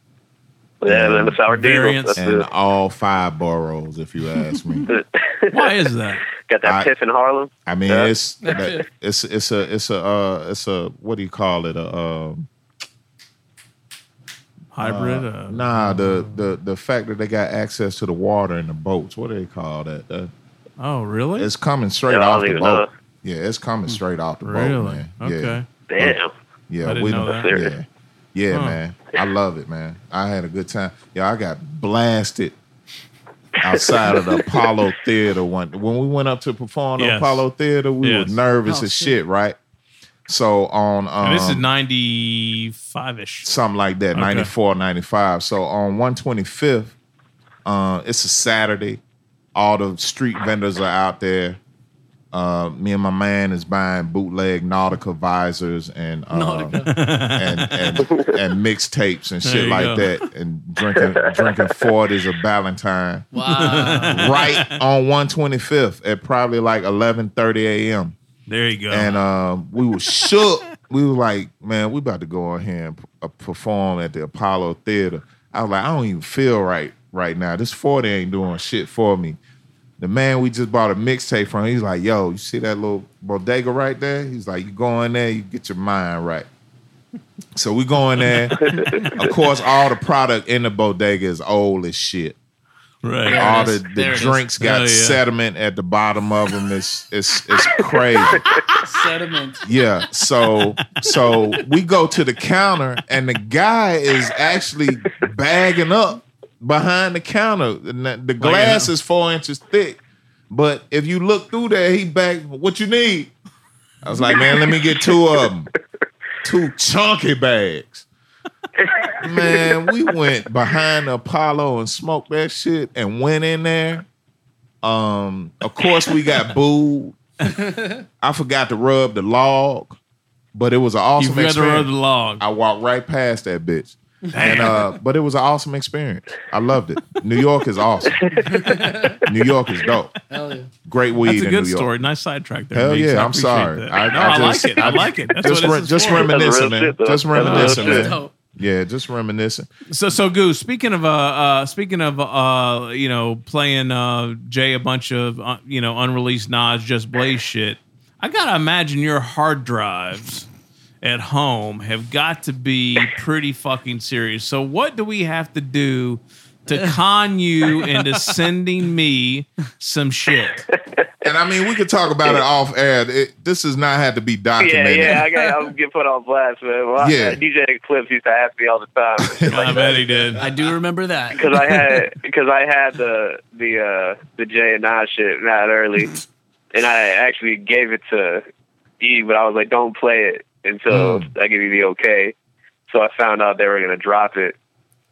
Yeah, man, the sour diesel. Variants That's in it. all five boroughs. If you ask me, Why is that? Got that I- piff in Harlem. I mean Yeah. it's that, it's it's a it's a uh, it's a what do you call it a. Uh, Hybrid? Uh, Nah, the, the the fact that they got access to the water and the boats, what do they call that? Uh, Oh, really? it's coming straight Yeah, I don't off the even boat. know. Yeah, it's coming Hmm. straight off the boat, Really? man. Okay. Yeah, Damn. yeah, I didn't know done- that. yeah, Serious. yeah, Huh. man. I love it, man. I had a good time. Yeah, I got blasted outside of the Apollo Theater one. When we went up to perform the Yes. Apollo Theater, we Yes. were nervous Oh, as shit. shit. right? So on, um, And this is 95 ish. something like that, Okay. 94, 95. So on 125th, uh, it's a Saturday. All the street vendors are out there. Uh, me and my man is buying bootleg Nautica visors and um, and and, and mixtapes and There shit you like go. that, and drinking drinking forties of Ballantine Wow. right on 125th at probably like 11:30 a.m There you go. and Uh-huh. um, we were shook. We were like, man, we about to go in here and p- uh, perform at the Apollo Theater. I was like, I don't even feel right right now. This 40 ain't doing shit for me. The man we just bought a mixtape from, he's like, yo, you see that little bodega right there? He's like, you go in there, you get your mind right. So we go in there. of course, all the product in the bodega is old as shit right. Yeah. all it the, is. There the it is. drinks got Oh, yeah. sediment at the bottom of them. It's it's it's crazy. Sediment. Yeah. So so we go to the counter and the guy is actually bagging up behind the counter. And The the glass is four inches thick. But if you look through there, he bagged what you need. I was like, man, let me get two of them. Two chunky bags. Man, we went behind the Apollo and smoked that shit and went in there. Um, of course we got booed. I forgot to rub the log, but it was an You awesome forgot to rub experience. the log. I walked right past that bitch. And uh, but it was an awesome experience. I loved it. New York is awesome. New York is dope. Hell yeah. Great weed That's a in good New York. story. Nice sidetrack there. Hell Meeks. yeah, I I'm appreciate sorry. that. I- no, I I, just- like it. I, like it. That's Just, what re- this is just for. reminiscing, real man. shit, though. just That's real reminiscing, shit. man. Dope. Yeah, just reminiscing. So so Goose, speaking of uh, uh speaking of uh you know playing uh Jay a bunch of uh, you know unreleased Nas Just Blaze shit, I gotta imagine your hard drives at home have got to be pretty fucking serious. So what do we have to do to con you into sending me some shit? And I mean, we could talk about it off air. It, this has not had to be Yeah, documented. yeah, I got. I'm getting put on blast, man. Well, Yeah. I, DJ Clips used to ask me all the time I bet he did. I do remember that. because I had because I had the the uh, the Jay and Nas shit not early, and I actually gave it to E, but I was like, don't play it until Hmm. I give you the okay. So I found out they were gonna drop it